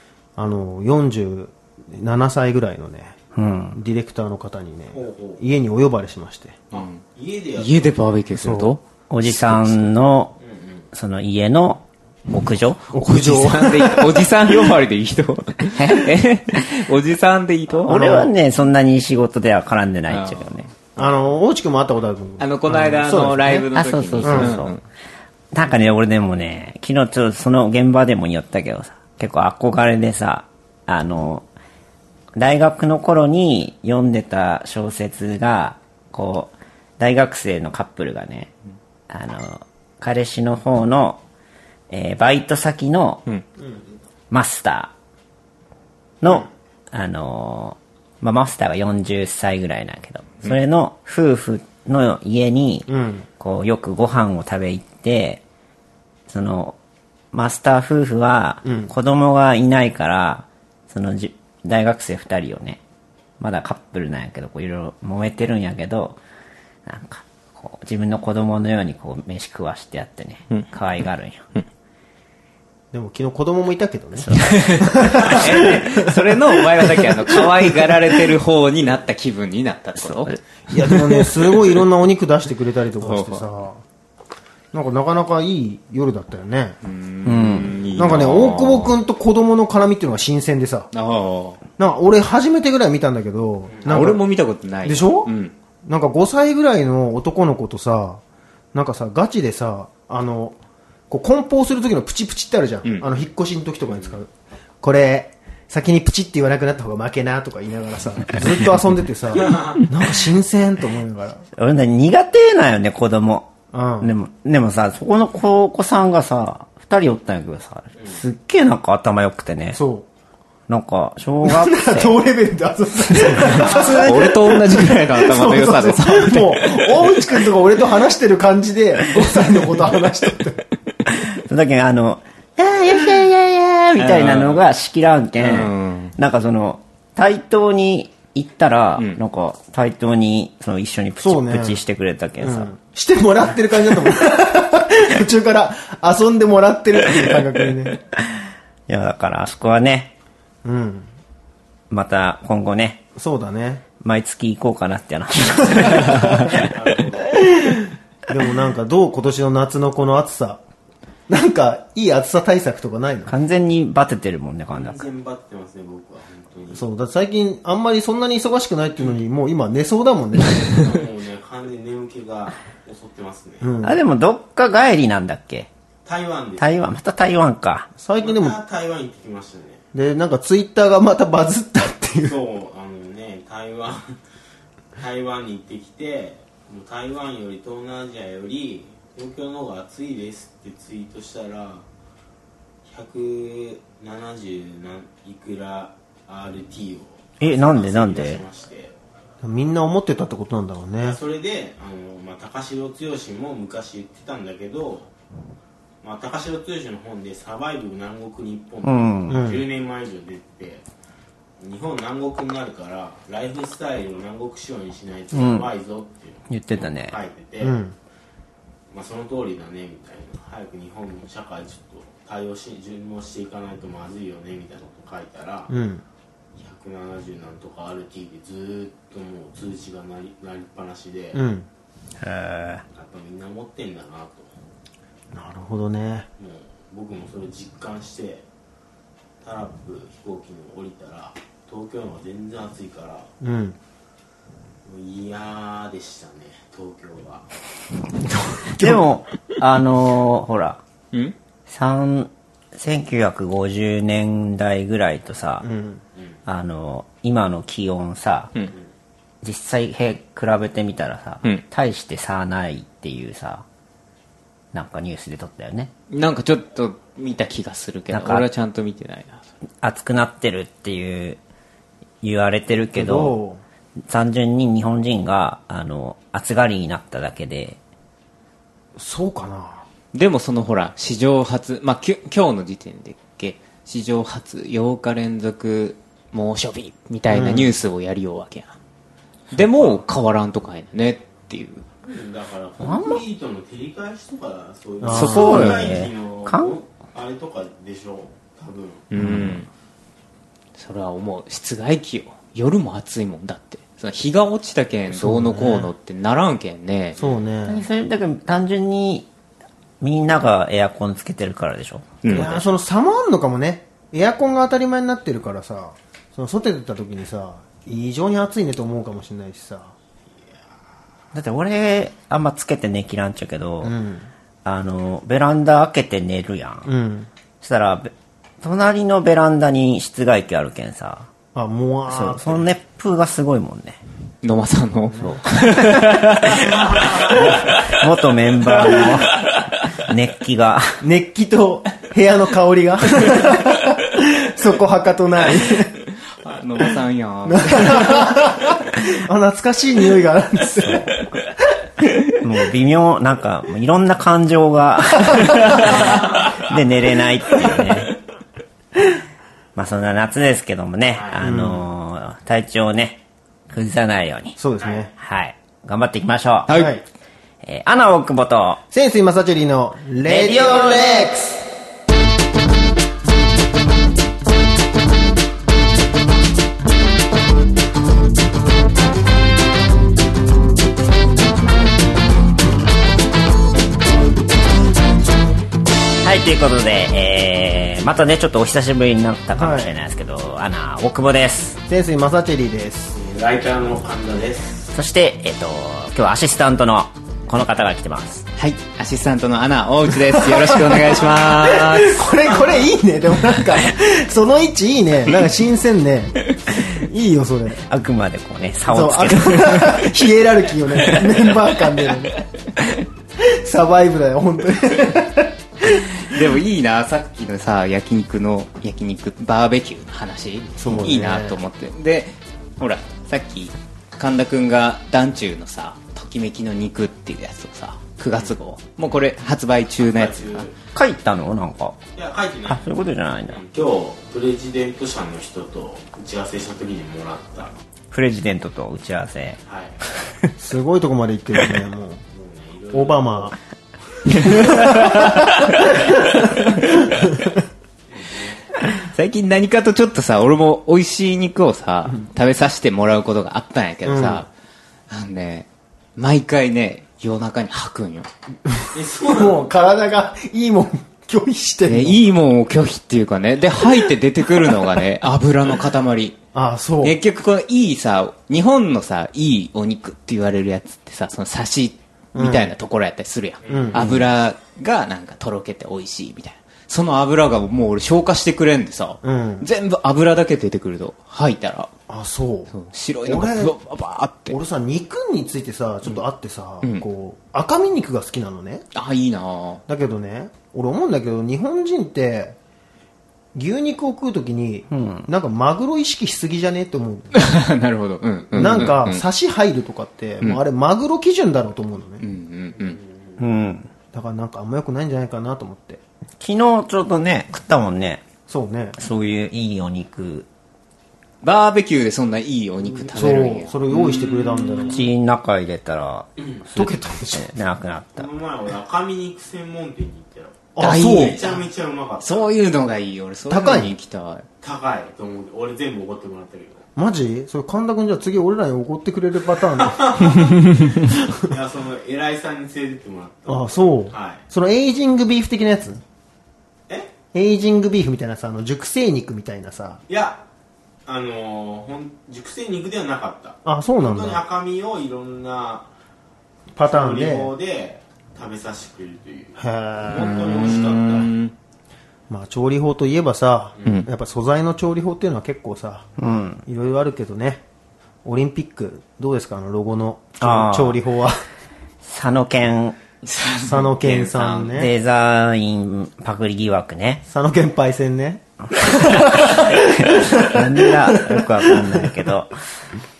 あの、47歳ぐらいのね、ディレクターの方にね、家にお呼ばれしまして。家でバーベキューするとおじさんの、その家の屋上おじさんでいい、おじさん呼ばれでいいと え おじさんでいいと俺はね、そんなに仕事では絡んでないっちゃけどね。あの、大内くんも会ったことあると思う。あの、この間そうですのねライブのあ、時そうそうに。そうそう、なんかね、俺でもね、昨日ちょっとその現場でも言ったけどさ、結構憧れでさ、あの、大学の頃に読んでた小説が、こう、大学生のカップルがね、あの、彼氏の方の、えーバイト先のマスターの、あのーまあ、マスターが40歳ぐらいなんやけど、それの夫婦の家に、こう、よくご飯を食べ行って、その、マスター夫婦は、子供がいないから、そのじ、大学生二人をね、まだカップルなんやけど、こういろいろ揉めてるんやけど、なんか、こう、自分の子供のようにこう、飯食わしてやってね、可愛がるんよ。でも昨日子供もいたけどね。それのお前はだけあの、可愛がられてる方になった気分になったってこといやでもね、すごいいろんなお肉出してくれたりとか してさ、なんかなかなかいい夜だったよね。うんなんかね、大久保ん。くんと子供の絡みっていうのが新鮮でさ、あなんか俺初めてぐらい見たんだけど、なあ。んか俺も見たことない。でしょ、うん。なんか5歳ぐらいの男の子とさ、なんかさ、ガチでさ、あの、こう梱包する時のプチプチってあるじゃん。あの、引っ越しの時とかに使う。これ、先にプチって言わなくなった方が負けなとか言いながらさ、ずっと遊んでてさ、なんか新鮮と思いながら。俺ね、苦手なんよね、子供。うんでも、でもさ、そこの子お子さんがさ、二人おったんやけどさ、すっげえなんか頭良くてね。そなんか、小 学う。生。同レベルで遊んでさすがに俺と同じぐらいの頭の良さでさ。もう、大内くんとか俺と話してる感じで、5歳のこと話しとって。その時にあの、いやいやいやいやいやみたいなのが仕切らんけん、なんかその、対等に行ったら、なんか対等にその一緒にプチそうねプチしてくれたけんさ。してもらってる感じだ と思う。途中から遊んでもらってるっていう感覚でね。いや、だからあそこはね、うん。また今後ね、そうだね。毎月行こうかなって話。 でもなんかどう今年の夏のこの暑さ。なんか、いい暑さ対策とかないの完全にバテてるもんね、神田君。全張ってますね、僕は、本そう、だって最近あんまりそんなに忙しくないっていうのに、もう今寝そうだもんね。当に。もうね、完全に眠気が襲ってますね。あ、でもどっか帰りなんだっけ台湾です。台湾、また台湾か。最近でもま、た台湾行ってきましたね。 で、なんかツイッターがまたバズったっていう。そう、あのね、台湾、台湾に行ってきて、もう台湾より東南アジアより東京の方が暑いですってツイートしたら、170なんいくら RT を。えなんでなんで出しましてみんな思ってたってことなんだろうね。それであの、まあ、高城剛も昔言ってたんだけど、まあ、高城剛の本で「サバイブ南国日本」うん10年前以上出てて、日本南国になるからライフスタイルを南国仕様にしないとやばいぞっていう言ってたね書。いてて、うん。まあ、その通りだねみたいな早く日本の社会ちょっと対応し順応していかないとまずいよねみたいなこと書いたら、うん。 170なんとか RT でずーっともう通知が鳴り鳴りっぱなしで。うん。へやっぱみんな持ってんだなとなるほどね。もう僕もそれ実感してタラップ飛行機に降りたら東京の方が全然暑いからもうん。う嫌でしたね東京はーでも、あのーほら、うん三1950年代ぐらいとさ、うん。あの今の気温さ、うん実際へ比べてみたらさ、うん大して差ないっていうさなんかニュースで撮ったよねなんかちょっと見た気がするけど、なんか俺はちゃんと見てないな。暑くなってるっていう言われてるけどど単純に日本人があの暑がりになっただけでうそうかな。でもそのほら、史上初、まあ、きゅ今日の時点でっけ、史上初8日連続猛暑日みたいなニュースをやりようわけや、ん、でも変わらんとかやねっていうだからコンクリートの照り返しとかそういうそこよね災害時のかんあれとかでしょ多分うんそれは思う室外機よ夜も暑いもんだってその日が落ちたけんどうのこうのってならんけんねそうね。それだけ単純にみんながエアコンつけてるからでしょいやーその差もあんのかもね。エアコンが当たり前になってるからさ、その外出た時にさ、異常に暑いねと思うかもしれないしさ。だって俺あんまつけて寝きらんちゃうけど、うん。あのベランダ開けて寝るやん、うん。そしたらべ隣のベランダに室外機あるけんさあ、もわそーうその熱風がすごいもんね野間さんの元メンバーの 熱気が熱気と部屋の香りが。そこはかとない。あ 野間さんやんあ、懐かしい匂いがあるんですよ。もう微妙なんかいろんな感情がで寝れないっていうねまあそんな夏ですけどもね、あのー体調をね崩さないようにそうですね。はい頑張っていきましょう、はいはい。えーアナ大久保とセンスイマサチェリーのレディオレックスはい、ということで、えー、またね、ちょっとお久しぶりになったかもしれないですけど、アナ、大久保です。センスイマサチェリーです。えーライターの神田ですそして、えっ、と、今日はアシスタントのこの方が来てます。はいアシスタントのアナ大内ですよろしくお願いしますこれ、これいいね。でもなんか、その位置いいね。なんか新鮮ね。いいよ、それ。あくまでこうね、差そをう、つあけて。の ヒエラルキーをね、メンバー間で、ね。サバイブだよ、本当に。 でもいいなさっきのさ焼肉の焼肉バーベキューの話そうねいいなと思ってでほらさっき神田くんが団中のさときめきの肉っていうやつをさ9月号もうこれ発売中のやつ発売 書いたのなんか。いや書いてないあ、そういうことじゃないんだ。今日プレジデント社の人と打ち合わせした時にもらったプレジデントと打ち合わせ。はいすごいとこまで行ってるね、もう。オバマ。最近何かとちょっとさ俺も美味しい肉をさ食べさせてもらうことがあったんやけどさ、あのね毎回ね夜中に吐くんよえそうなの もう体がいいもん拒否してるね、の。いいもんを拒否っていうかね。で、吐いて出てくるのがね、油の塊。ああ、そう。結局このいいさ、日本のさ、いいお肉って言われるやつってさ、その刺しみたいなところやったりするやん。油がなんかとろけて美味しいみたいな。その油がもう俺消化してくれんでさ、うん全部油だけ出てくると、吐いたら、あ、そう。白いのが俺ブワババーって。俺さ、肉についてさ、ちょっとあってさ、こう、赤身肉が好きなのね。あ、いいなぁ。 だけどね、俺思うんだけど、日本人って、牛肉を食うときに、なんかマグロ意識しすぎじゃねって思うのね。なるほど。うん。うなんか、差し入るとかって、もうあれ、マグロ基準だろうと思うのね。うんうん。うん。だからなんかあんま良くないんじゃないかなと思って。昨日ちょうどね、食ったもんね。そうね。そういういいお肉。バーベキューでそんないいお肉食そべるんやう、。それを用意してくれたんだよ。口の中入れたら、溶けたでしょ。なくなっこたの。前俺赤身肉専門店に行ったよあ、大そう変。めちゃめちゃうまかったそういうのがいいよ俺そういうのに行きたい高いと思うけど俺全部怒ってもらったけマジそれ神田君じゃあ次俺らに怒ってくれるパターンだ。 どいやその偉いさんに連れてってもらったあ、そう。はいそのエイジングビーフ的なやつえエイジングビーフみたいなさ、あの、熟成肉みたいなさ。いやあのー、ほん熟成肉ではなかったあ、そうなん本当にだ。赤身をいろんなパターン調で。理へ法で食べさせてくれるというー本当に美味しかっまあ、調理法といえばさ、やっぱ素材の調理法っていうのは結構さ、うん。いろいろあるけどね。オリンピック、どうですかあのロゴのあー調理 法は。佐野健佐野健さんね。デザインパクリ疑惑ね。佐野健パイセンね。なんだよくわかんないけど。